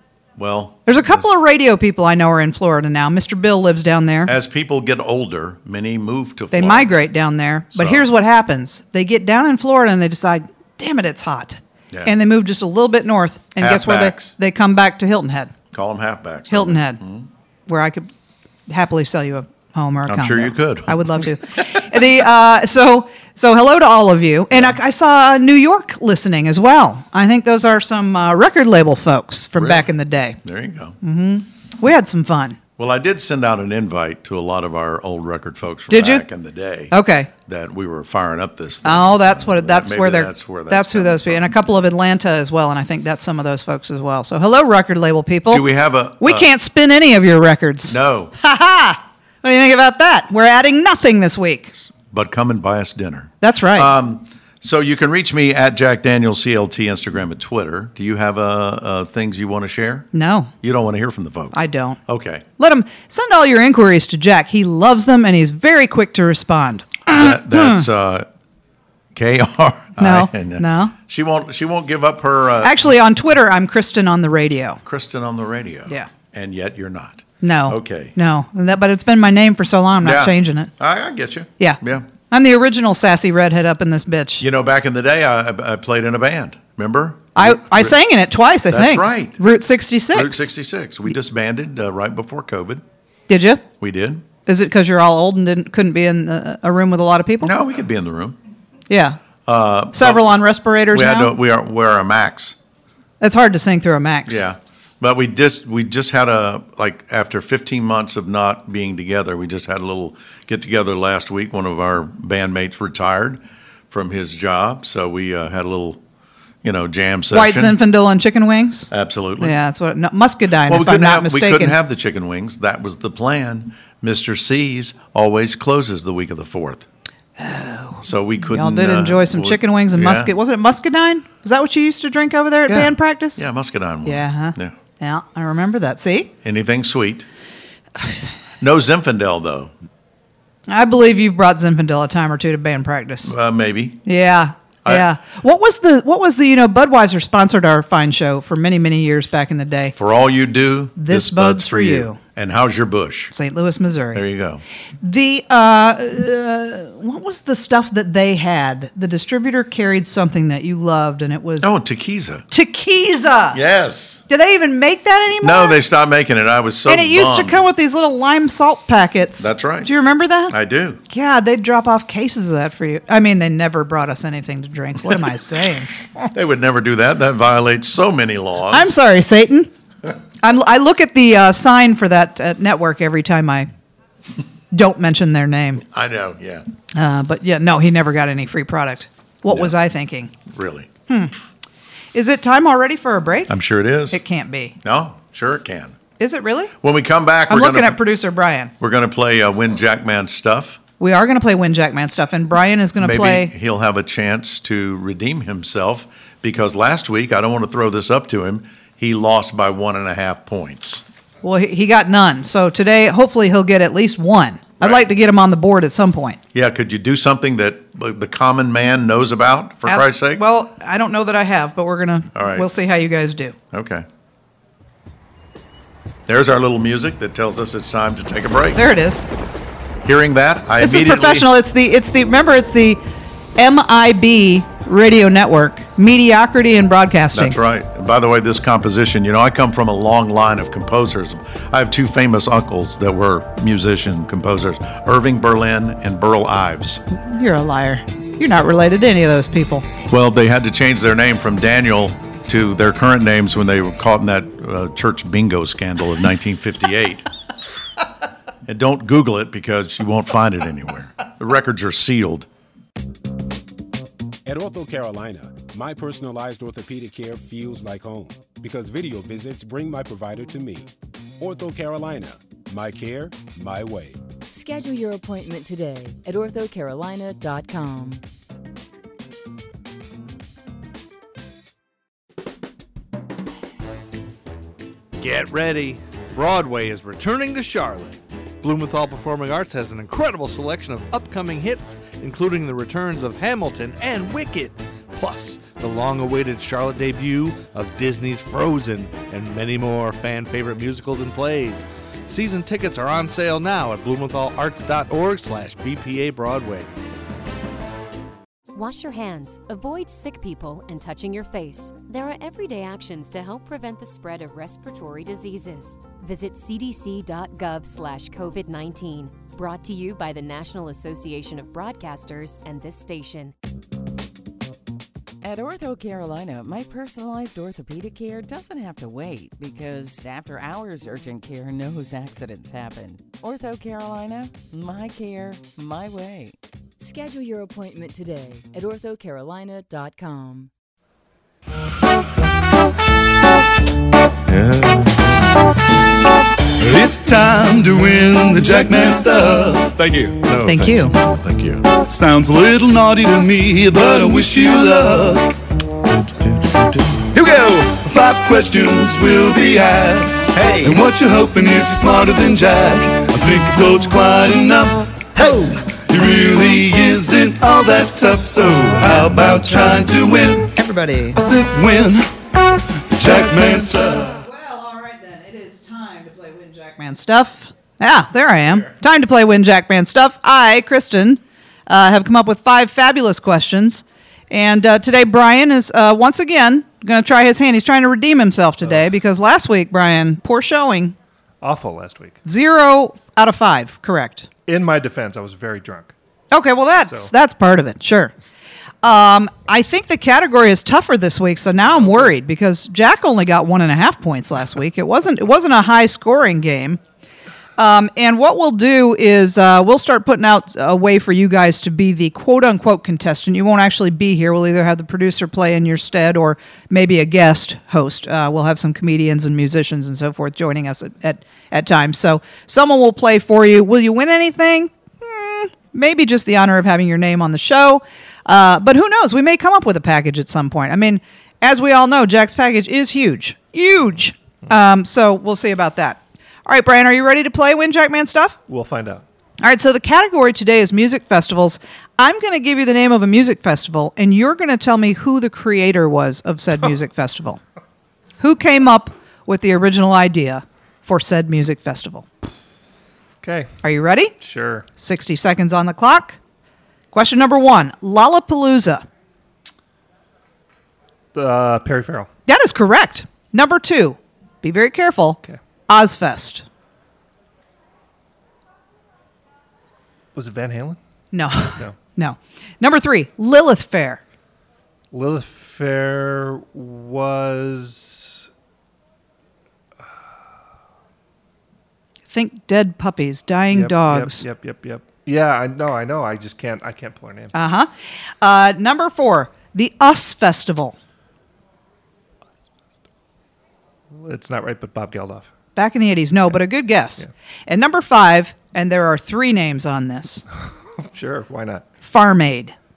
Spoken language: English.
Well, There's a couple of radio people I know are in Florida now. Mr. Bill lives down there. as people get older, many move to They Florida. migrate down there. But So- here's what happens they get down in Florida and they decide, damn it, it's hot. Yeah. And they move just a little bit north. And guess where they, Halfbacks. Mm-hmm. they come back to Hilton Head? Call them halfbacks. Hilton Head, where I could happily sell you a home or a I'm sure condo. you could. I would love to. the uh, so so hello to all of you, and I, I saw New York listening as well. I think those are some uh, record label folks from Really? back in the day. There you go. We had some fun. Well, I did send out an invite to a lot of our old record folks from Did you? Oh. back in the day. Okay. That we were firing up this. Thing. Oh, that's what. That- That's maybe where they're. That's where. That's, who coming those be, and from. a couple of Atlanta as well, and I think that's some of those folks as well. So hello, record label people. Do we have a- We uh, can't spin any of your records. No, What do you think about that? We're adding nothing this week. but come and buy us dinner. That's right. Um, So you can reach me at Jack Daniels CLT Instagram and Twitter. Do you have uh, uh, things you want to share? no, You don't want to hear from the folks. I don't. Okay. Let him send all your inquiries to Jack. He loves them and he's very quick to respond. that, that's uh, K R. No, no. She won't. She won't give up her uh, Actually, on Twitter, I'm Kristen on the radio. Kristen on the radio. Yeah. And yet you're not. No. Okay. No, And that- but it's been my name for so long, I'm not Yeah. changing it. I, I get you. Yeah. Yeah. I'm the original sassy redhead up in this bitch. You know, back in the day, I, I- I played in a band. Remember? I, Route- I sang in it twice, I That's think. right. Route 66. Route 66. We disbanded uh, right before COVID. Did you? We did. Is it because you're all old and didn't, couldn't be in a, a room with a lot of people? No, we could be in the room. Yeah. Uh, Several on respirators We had now. to. We are. We're a max. That's hard to sing through a max. Yeah. But we just we just had a like after 15 months of not being together, we just had a little get together last week. One of our bandmates retired from his job, so we uh, had a little, you know, jam session. White Zinfandel and chicken wings. Absolutely. Yeah, that's what no, muscadine. Well, we if I'm couldn't not have mistaken. we couldn't have the chicken wings. That was the plan. Mr. C's always closes the week of the fourth. Oh. So we couldn't. Y'all did uh, enjoy some we- chicken wings and yeah. muscad. Wasn't it muscadine? Was that what you used to drink over there at Yeah. band practice? Yeah, muscadine. one. Yeah, huh? Yeah. Yeah, I remember that. See, Anything sweet. No Zinfandel though. I believe you've brought Zinfandel a time or two to band practice. Uh, maybe. Yeah. I- yeah. What was the what was the you know Budweiser sponsored our fine show for many many years back in the day, For all you do, This bud's for you. And how's your bush? St. Louis, Missouri. There you go. The uh, uh, what was the stuff that they had? The distributor carried something that you loved, and it was Oh, Tequila. Tequila. Yes. Do they even make that anymore? No, they stopped making it. I was so. and it used to bummed. come with these little lime salt packets. That's right. Do you remember that? I do. God, they'd drop off cases of that for you. I mean, they never brought us anything to drink. What am I saying? They would never do that. That violates so many laws. I'm sorry, Satan. I'm, I look at the uh, sign for that uh, network every time I don't mention their name. I know. Yeah. Uh, but yeah, no, he never got any free product. What No. was I thinking? Really. Is it time already for a break? I'm sure it is. it can't be. No, sure it can. Is it really? When we come back, I'm we're looking gonna, at producer Brian. we're going to play uh, Win Jackman stuff. We are going to play Win Jackman stuff, and Brian is going to Maybe play. he'll have a chance to redeem himself because last week I don't want to throw this up to him. He lost by one and a half points. Well, he, he got none. So today, hopefully, he'll get at least one. I'd Right. like to get him on the board at some point. Yeah, could you do something that uh, the common man knows about, for Abs- Christ's sake? Well, I don't know that I have, but we're gonna. All right. We'll see how you guys do. okay. There's our little music that tells us it's time to take a break. There it is. Hearing that, I This is immediately professional. It's the. It's the. Remember, it's the MIB radio network, mediocrity in broadcasting. That's right. And by the way, this composition, you know, I come from a long line of composers. I have two famous uncles that were musician composers, Irving Berlin and Burl Ives. You're a liar. You're not related to any of those people. Well, they had to change their name from Daniel to their current names when they were caught in that uh, church bingo scandal of 1958. and don't Google it because you won't find it anywhere. The records are sealed. At Ortho Carolina, my personalized orthopedic care feels like home because video visits bring my provider to me. Ortho Carolina, my care, my way. Schedule your appointment today at orthocarolina.com. Get ready. Broadway is returning to Charlotte. Blumenthal Performing Arts has an incredible selection of upcoming hits, including the returns of Hamilton and Wicked, plus the long awaited Charlotte debut of Disney's Frozen, and many more fan favorite musicals and plays. Season tickets are on sale now at blumenthalarts.org slash BPA Broadway. Wash your hands, avoid sick people, and touching your face. There are everyday actions to help prevent the spread of respiratory diseases. Visit cdc.gov slash COVID 19. Brought to you by the National Association of Broadcasters and this station. At Ortho Carolina, my personalized orthopedic care doesn't have to wait because after hours urgent care knows accidents happen. Ortho Carolina, my care, my way. Schedule your appointment today at orthocarolina.com. It's time to win the Jackman stuff. Thank you. No, Thank you. Thank you. Sounds a little naughty to me, but I wish you luck. Here we go. Five questions will be asked. Hey. And what you're hoping is you're smarter than Jack. I think I told you quite enough. Ho! He really isn't all that tough, so how about trying to win? Everybody. I said win. Jackman stuff. Well, all right then. It is time to play Win Jackman stuff. Yeah, there I am. Time to play Win Jackman stuff. I, Kristen, uh, have come up with five fabulous questions, and uh, today Brian is uh, once again going to try his hand. He's trying to redeem himself today because last week Brian, poor showing, Awful last week. zero out of five, correct? In my defense, I was very drunk. Okay, well that's So- that's part of it, sure. Um, I think the category is tougher this week, so now I'm worried because Jack only got one and a half points last week. It wasn't it wasn't a high scoring game. Um, and what we'll do is uh, we'll start putting out a way for you guys to be the quote unquote contestant. You won't actually be here. We'll either have the producer play in your stead or maybe a guest host. Uh, we'll have some comedians and musicians and so forth joining us at, at, at times. So someone will play for you. Will you win anything? Mm, maybe just the honor of having your name on the show. Uh, but who knows? We may come up with a package at some point. I mean, as we all know, Jack's package is huge. Huge. Um, so we'll see about that. All right, Brian, are you ready to play Win Jackman stuff? We'll find out. All right, so the category today is music festivals. I'm going to give you the name of a music festival, and you're going to tell me who the creator was of said music festival. Who came up with the original idea for said music festival? Okay. Are you ready? Sure. 60 seconds on the clock. Question number one Lollapalooza. Uh, Perry Farrell. That is correct. Number two, be very careful. Okay. Ozfest. Was it Van Halen? No. No. No. Number three, Lilith Fair. Lilith Fair was. Think dead puppies, dying yep, dogs. Yep, yep, yep, yep. Yeah, I know, I know. I just can't. I can't pull her name. Uh-huh. Uh Number four, the Us Festival. it's not right, but Bob Geldof. Back in the 80s. No, but a good guess. And number five, and there are three names on this Sure, why not? Farm Aid.